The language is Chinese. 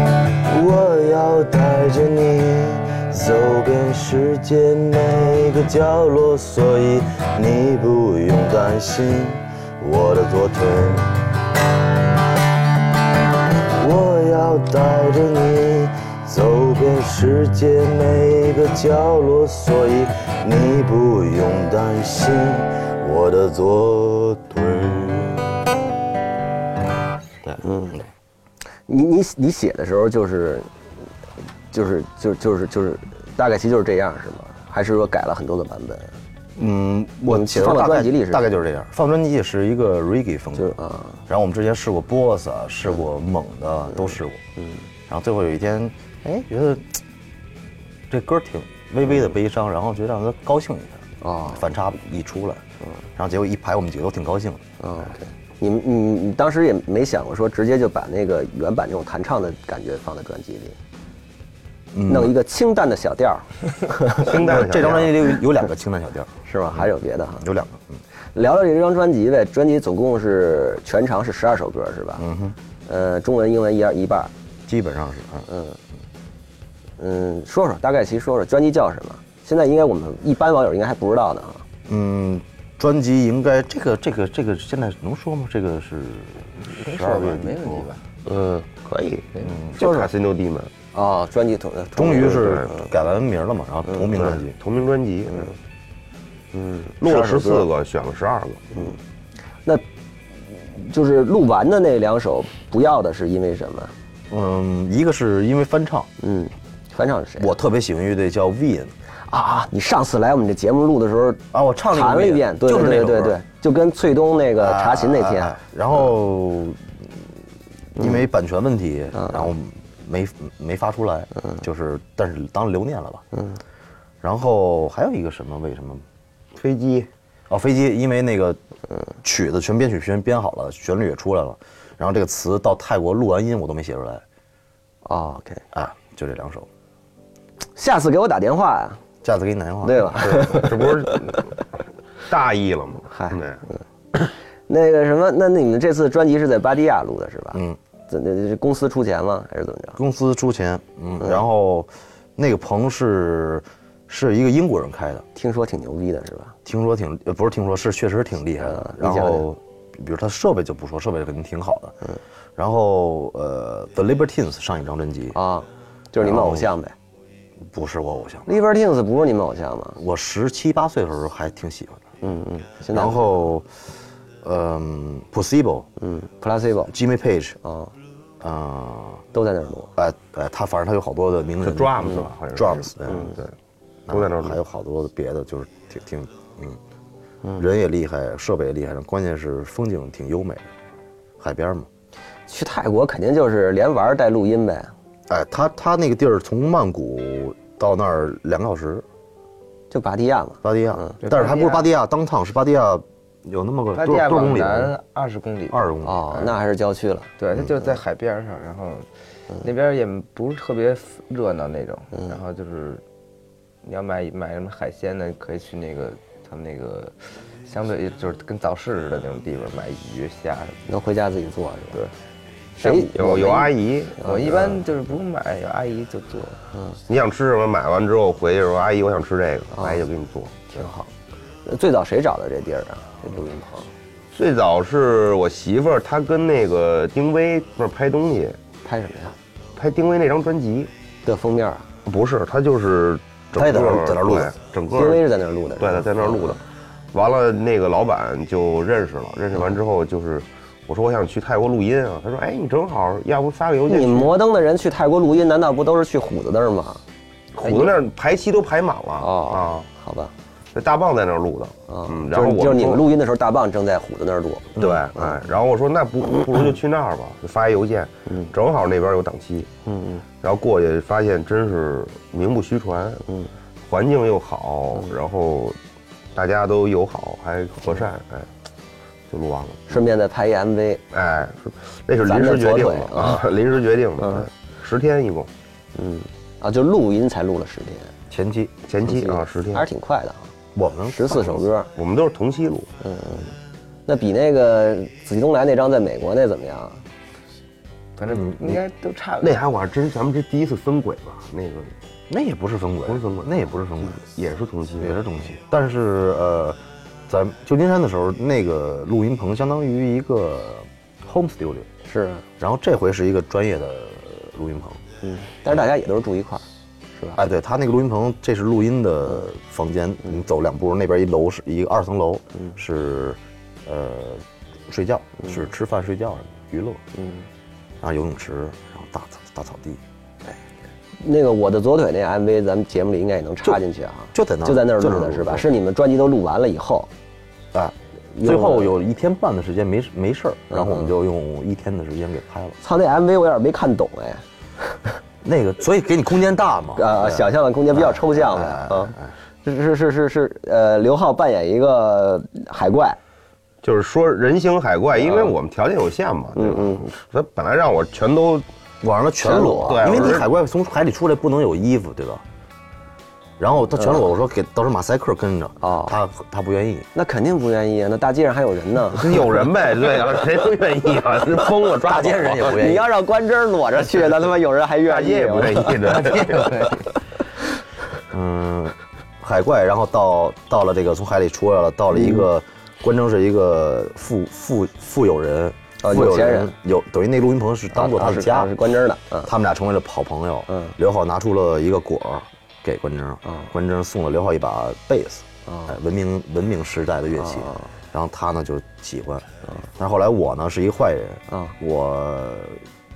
我要带着你走遍世界每个角落，所以你不用担心我的左腿。我要带着你走遍世界每个角落，所以你不用担心我的左腿。你你你写的时候就是，就是就是就是就是，大概其实就是这样是吗？还是说改了很多个版本？嗯，你我写放专辑里是大概就是这样。放专辑是一个 reggae 风就格是啊然后我们之前试过波萨，试过猛的，都试过。嗯，然后最后有一天，哎，觉得嘖这歌挺微微的悲伤，然后觉得让他高兴一下哦反差一出来，然后结果一排我们几个都挺高兴的。哦，对，你们你你当时也没想过说直接就把那个原版这种弹唱的感觉放在专辑里，嗯弄一个清淡的小 调儿，清淡的小这张调专辑里有有两个清淡小调，是吧？还有别的哈？有两个，嗯，聊聊这张专辑呗，专辑总共是全长是十二首歌是吧？嗯哼，呃，中文英文一二一半儿，基本上是嗯，嗯，说说大概其说说专辑叫什么？现在应该我们一般网友应该还不知道呢啊。嗯，专辑应该这个这个这个现在能说吗？这个是十二月底出吧？嗯，可以，就卡西诺蒂们哦，专辑同终于是改完名了嘛，然后同名专辑。同名专辑，嗯，嗯录了十四个，选了十二个，那，就是录完的那两首不要的是因为什么？嗯，一个是因为翻唱，嗯，翻唱是谁？我特别喜欢乐队叫 Vin 啊啊！你上次来我们这节目录的时候啊，我唱那个弹了一 Win，遍，对就是那对首对歌对，就跟翠东那个查琴那天，啊啊啊嗯然后因为版权问题，然后没没发出来，就是但是当留念了吧。嗯，然后还有一个什么？为什么？飞机，哦，飞机，嗯因为那个曲子全编曲全编好了，旋律也出来了，然后这个词到泰国录完音我都没写出来，哦，OK，啊，就这两首。下次给我打电话呀、下次给你打电话，对吧？这不 是大意了吗？嗨对，那个什么，那你们这次专辑是在巴迪亚录的是吧？嗯，怎那公司出钱吗？还是怎么着？公司出钱，嗯，然后那个棚是是一个英国人开的，听说挺牛逼的是吧？听说挺呃不是听说是确实挺厉害嗯。的然你讲后比如他设备就不说，设备肯定挺好的。嗯然后呃，The Libertines 上一张专辑啊，就是你们偶像呗。不是我偶像， Libertines 不是你们偶像吗？我十七八岁的时候还挺喜欢的。嗯嗯。现在然后嗯，Possible、嗯，Placebo Jimmy Page 啊，啊，都在那儿录。哎哎，他反正他有好多的名是人 drums 吧，好像是 drums 对嗯对，都在那儿还录。有好多别的，就是挺挺嗯，人也厉害，设备也厉害，关键是风景挺优美的，海边嘛。去泰国肯定就是连玩儿带录音呗，哎，他他那个地儿从曼谷到那儿两个小时，就巴蒂亚嘛，巴蒂亚，对但是还不是巴嗯巴蒂蒂亚当趟，是巴蒂亚有那么个它多再少多少往公里？南二嗯十公里，二十公里。哦，那还是郊区了。对，它就在海边上，然后那边也不是特别热闹那种，然后就是你要买买什么海鲜呢，可以去那个他们那个相对就是跟早市似的那种地方买鱼虾什么能回家自己做是吧？的。对，谁有有阿姨，我一般就是不用买，有阿姨就做。你想吃什么，买完之后回去说阿姨，我想吃这个，啊阿姨就给你做。挺好。呃最早谁找的这地儿啊？这录音棚？最早是我媳妇儿，她跟那个丁薇那儿拍东西，拍什么呀？拍丁薇那张专辑，的封面啊？不是，她就是整她也个在那儿在那儿录对的整个丁薇是在那儿录的，对的，在那儿录的。。完了，那个老板就认识了，认识完之后就是，我说我想去泰国录音啊，他说，哎，你正好，要不发个邮件你去。摩登的人去泰国录音，难道不都是去虎子那儿吗？虎子那儿排期都排满了啊哦，，好吧，那大棒在那儿录的，啊，嗯，就然是后我就是你说们录嗯音的时候，大棒正在虎子那儿录，对，哎，然后我说那不不如就去那儿吧，就发一邮件，正好那边有档期，嗯嗯，然后过去发现真是名不虚传，嗯，环境又好，然后大家都友好还和善，哎，就录完了，顺便再拍一 MV，哎，是那是临时决定的啊， 临时决定的，十天一共，嗯，啊，就录音才录了十天，前期前期啊十天还，是挺快的啊，我们十四首歌，我们都是同期录，那比那个紫气东来那张在美国那怎么样？反正嗯应该都差不多。那还我还真咱们这第一次分轨吧，那个那也不是分轨，不是分轨那也不是分轨，也是同期，也是东西。但是呃，在旧金山的时候，那个录音棚相当于一个 home studio，是，然后这回是一个专业的录音棚。嗯，但是大家也都是住一块儿，是吧？哎，对他那个录音棚，这是录音的房间，你走两步，那边一楼是一个二层楼，是呃睡觉，是吃饭睡觉什么娱乐，嗯，然后游泳池，然后大草大草地，那个我的左腿那 MV，咱们节目里应该也能插进去啊，就在那儿就在那儿录就在那儿的录是吧？对是你们专辑都录完了以后，哎，用最后了有一天半的时间没事没事儿，然后我们就用一天的时间给拍了。操那 MV 我有点没看懂哎，那个，所以给你空间大嘛？啊，对想象的空间比较抽象呗啊，是是是是是，呃，刘浩扮演一个海怪，就是说人形海怪，因为我们条件有限嘛，对吧？他本来让我全都网上的全裸，全裸对因为我你是海怪从海里出来不能有衣服，对吧？然后他全裸，我说给到时候马赛克跟着，哦他他不愿意，那肯定不愿意啊，那大街上还有人呢。有人呗，对啊，谁都愿意啊，这疯了抓大街人也不愿 你意。要让关真裸着去，那他妈有人还大愿意街也不愿意。意的，嗯，海怪，然后到到了这个从海里出来了，到了一个关城是一个富富富有人，啊富有钱人有等于那录音棚是当做他啊的是家，啊是关真的嗯他们俩成为了好朋友。嗯刘浩拿出了一个果儿给关真，关真送了刘浩一把贝斯，嗯哎，文明文明时代的乐器。然后他呢就喜欢，嗯但是后来我呢是一坏人，啊我